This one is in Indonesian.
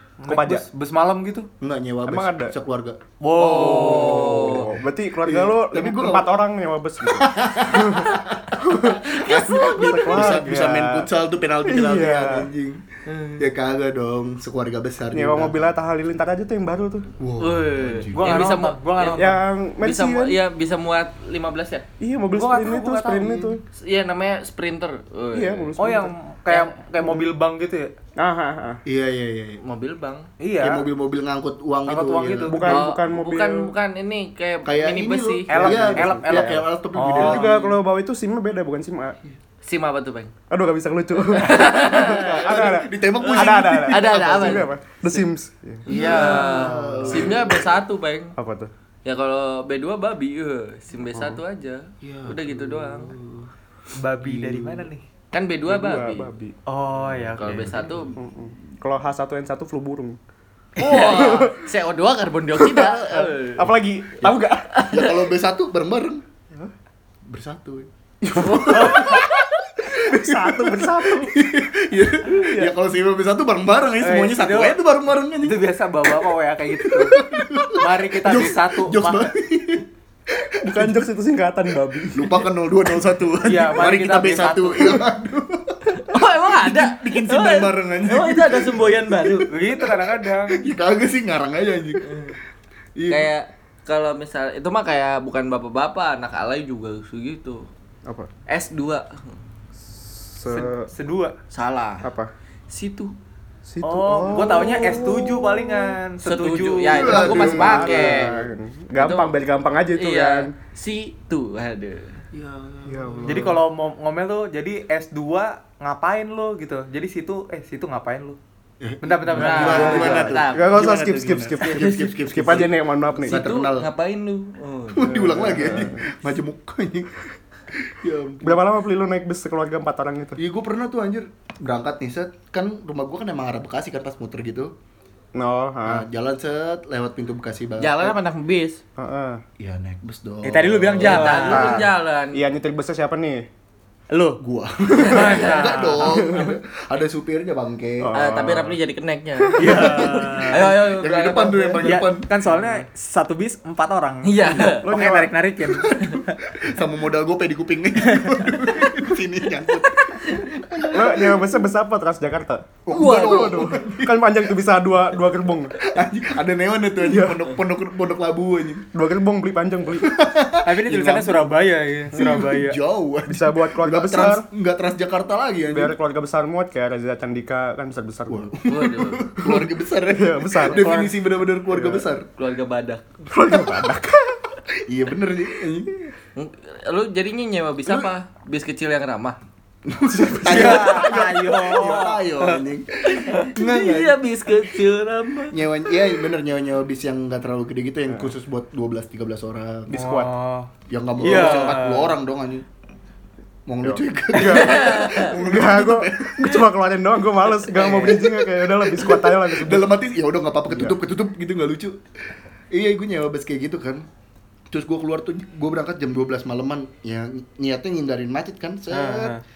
Naik Kopaja? Bus, bus malam gitu. Enggak nyewa bus. Emang ada? Sekeluarga. Wow. Oh, berarti keluarga lu Iya, tapi gua- empat orang nyawa bus gitu. Bisa Iya. bisa, keluarga. bisa main futsal tuh penalti penalti Iya. Hmm. anjing ya kagak dong sekeluarga besar Nyewa juga. mobil Atta Halilintar aja tuh yang baru tuh. wow. Wih, yang Gua nggak bisa nonton, mu- gua nggak yang- nonton. Yang bisa Mercy mu- kan? iya bisa muat 15 ya Iya, mobil Gua nggak sprint tahu, itu, gua nggak sprint tahu. itu. iya namanya sprinter Wih. Iya, mobil Oh sprint. yang kayak kayak mobil bank gitu ya? Ah, ah, ah. iya iya iya iya. mobil bang Iya. kayak mobil-mobil ngangkut uang Ngangkut gitu uang iya. gitu. Bukan bukan mobil. Oh, bukan bukan ini kayak, kayak mini ini bus loh. sih Elok, Iya, elok, iya, elok. kayak elok tapi Oh. gede Itu lagi. juga kalau bawa itu SIM-nya beda bukan SIM A. sim apa tuh bang Aduh, gak bisa ngelucu. ada ada. ditembak pusing Ada ada ada. Ada, ada, apa? SIM-nya apa? The Sims. Iya. iya simnya B1 bang Apa tuh? ya kalau B2 babi eh, sim B1 aja udah gitu doang Babi dari mana nih? kan B2 Gua, babi babi. Oh ya. Kalau oke. B1 Mm-mm. Kalau H1N1 flu burung. Wah, CO2 karbon dioksida. Eh, Apalagi tahu gak? ya kalau B1 bareng-bareng Iya. bersatu. Satu bersatu. Iya. ya kalau seimbang bersatu bareng-bareng ya semuanya Eh, satu itu- aja tuh bareng-bareng kan. itu biasa bawa apa ya kayak gitu tuh. mari kita di Jokes- satu jokes ma- banget. Bukan jokes itu singkatan babi. Lupakan 0201. Iya, mari kita B1. Iya, aduh. Oh emang ada? Bikin semboyan Emang- bareng aja. Emang itu ada semboyan baru? begitu Gitu, kadang-kadang Ya kagak sih ngarang aja anjing. Iya. kayak kalau misal itu mah kayak bukan bapak-bapak, anak alay juga gitu. segitu. Apa? S2 Se sedua salah. apa? Situ. Situ. oh, gua taunya S7 palingan Setuju. Ya itu Aduh, aku masih pakai. Ah, Itu- Gampang, biar gampang aja itu iya. kan. Situ. Aduh. Ya Allah. Jadi kalau mau ngomel tuh jadi S2 ngapain lu gitu. Jadi situ eh situ ngapain lu? Bentar bentar bentar. Nah, Gimana, gimana tuh? nah, Gak usah gimana skip tuh, skip gimana? skip Skip, skip skip, skip, skip. skip aja nih, mohon maaf nih. Situ Satu. terkenal. ngapain lu? Oh. Diulang lagi anjing. Macam muka anjing. Ya ampun. Berapa lama beli lu naik bus keluarga empat orang itu? Iya gue pernah tuh anjir berangkat nih set kan rumah gue kan emang arah Bekasi kan pas muter gitu No, nah, ha. jalan set lewat pintu Bekasi banget Jalan apa anak bis? Heeh. Iya naik bus dong Eh, tadi lu bilang Ya, Jalan. tadi lu kan jalan. Iya nyetir busnya siapa nih? Lu. gua Enggak enggak dong ada, ada supirnya bangke Oh. Eh, tapi Rapli jadi keneknya. Ayo ayo. yang di depan tuh yang paling Ya, depan kan soalnya satu bis empat orang. Iya. Lu kayak narik-narikin. sama modal gue pedi kupingnya sini nyangkut Lo nyewa busnya bus apa? Transjakarta? Waduh. Waduh. Kan panjang tuh bisa dua dua gerbong. Anjing, ada neon itu anjing pondok pondok pondok labu anjing Dua gerbong beli panjang beli. Tapi ini tulisannya Surabaya ya, Surabaya. jauh anjing. Bisa buat keluarga Nggak besar. trans, nggak Transjakarta lagi anjing Biar keluarga besar muat kayak Reza Candika kan besar besar. Wah. Waduh. keluarga besar ya. Iya, besar. Iya. definisi benar-benar keluarga besar Keluarga badak. Keluarga badak. iya bener sih anjing Hmm, Lu jadinya nyewa bis apa? Bis kecil yang ramah. Ayo, ayo. Iya, Oh. ayo anjing Nggak, nggak. Iya, bis kecil ramah. nyewa iya bener nyewa nyewa bis yang nggak terlalu gede gitu yang khusus buat 12-13 orang Iya. Di squad. Oh. yang nggak mau Iya. yeah. 40 orang dong anjing mau Iya. ngelucu ya Enggak, gue cuma keluarin doang, gue males, gak mau bridging kayak udah lebih squat aja lah gitu. dalam hati ya udah nggak apa-apa ketutup ketutup gitu nggak lucu iya gue nyewa bus kayak gitu kan terus gue keluar tuh gue berangkat jam 12 malaman ya niatnya ngindarin macet kan set Ah.